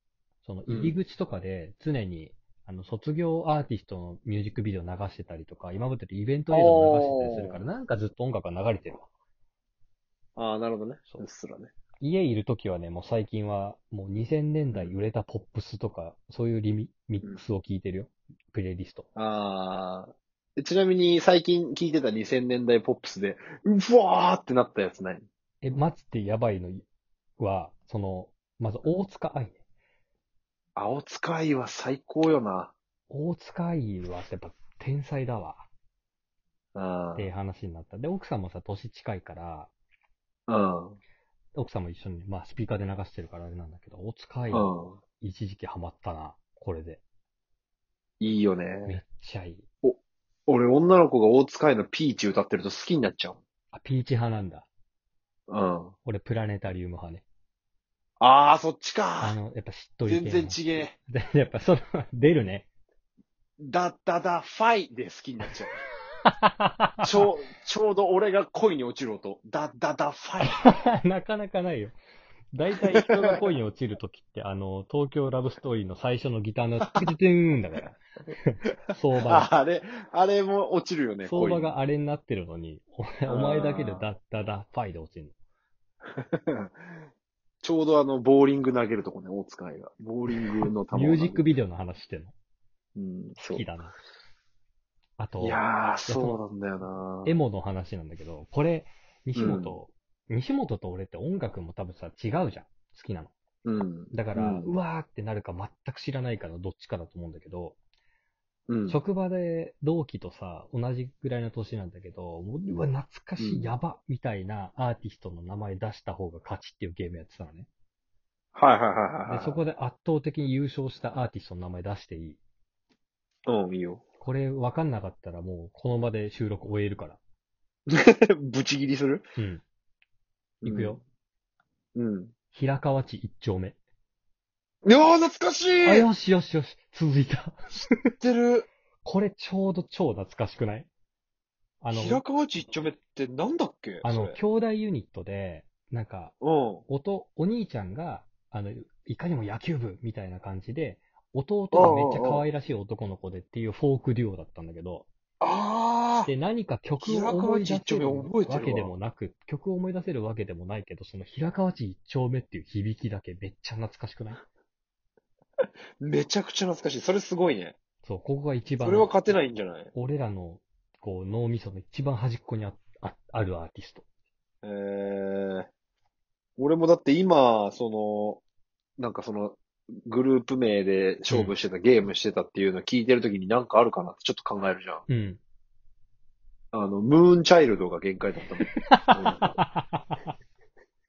その入り口とかで常に、あの、卒業アーティストのミュージックビデオ流してたりとか、今までのイベント映像を流してたりするから、おなんかずっと音楽が流れてるわ。ああ、なるほどね。そううっすらね。家いるときはね、もう最近は、もう2000年代売れたポップスとか、そういうリミミックスを聞いてるよ。プレイリスト。ああ。えちなみに最近聴いてた2000年代ポップスで、うわーってなったやつないえ、待つってやばいのは、その、まず大塚愛ね。青塚愛は最高よな。大塚愛はやっぱ天才だわ。あっていう話になった。で、奥さんもさ、年近いから、あ。奥さんも一緒に、まあスピーカーで流してるからあれなんだけど、大塚愛う、ん。うん。一時期ハマったな。これで。いいよめっね。ちゃいい。俺、女の子が大塚愛のピーチ歌ってると好きになっちゃうあ、ピーチ派なんだ。もん。うん。俺、プラネタリウム派ね。ああ、そっちあか。の、やっぱしっとり系全の。然ちげえ。で、 やっぱその、出るね。 だっただファイで好きになっちゃう。ちょう、ちょうど俺が恋に落ちる音。だだだファイ。なかなかないよ。大体人が恋に落ちるときって、あの、東京ラブストーリーの最初のギターの、テテテーンだから。相 場。ああれ、あれも落ちるよね、相場恋にがあれになってるのに、お前お前だけでダッダダファイで落ちるの。 ちょうどあの、ボーリング投げるとこね、大塚愛が。ボーリングの球を投げる。ミュージックビデオの話してんの。うん、そ好う。きいだな。あと、やー、そうなんだよなエモの話なんだけど、これ、西本、西本と俺って音楽も多分さ、違うじゃん。好きなの。うん。だから、うんうわーってなるか全く知らないかのどっちかだと思うんだけど、うん。職場で同期とさ、同じぐらいの年なんだけど、もううわ、懐かしうんい、やば、みたいなアーティストの名前出した方が勝ちっていうゲームやってたのね。はいはいはいはい。で、そこで圧倒的に優勝したアーティストの名前出していい。うん、いいよ。 これ分かんなかったらもうこの場で収録終えるから。ぶち切りするうん。いくよ。。うん。平川地一丁目。いやー、懐かしあ、い知っよしよしよし。続いた。てる。これちょうど超懐かしくないあの、平川内一丁目ってなんだっけあその、れ兄弟ユニットで、なんか、うん。おと、お兄ちゃんが、あの、いかにも野球部みたいな感じで、弟がめっちゃ可愛らしい男の子でっていうフォークデュオだったんだけど、あーで、何か曲を思い出せるわけでもなく、曲を思い出せるわけでもないけど、その平川地一丁目っていう響きだけめっちゃ懐かしくないめちゃくちゃ懐かしい。それすごいね。そう、ここが一番、それは勝てないんじゃない俺らの、こう、脳みその一番端っこにあああるアーティスト。えー、俺もだって今、その、なんかその、グループ名で勝負してた、ゲームしてたっていうの聞いてるときになんかあるかなってちょっと考えるじゃん。 うん。あの、ムーンチャイルドが限界だったの。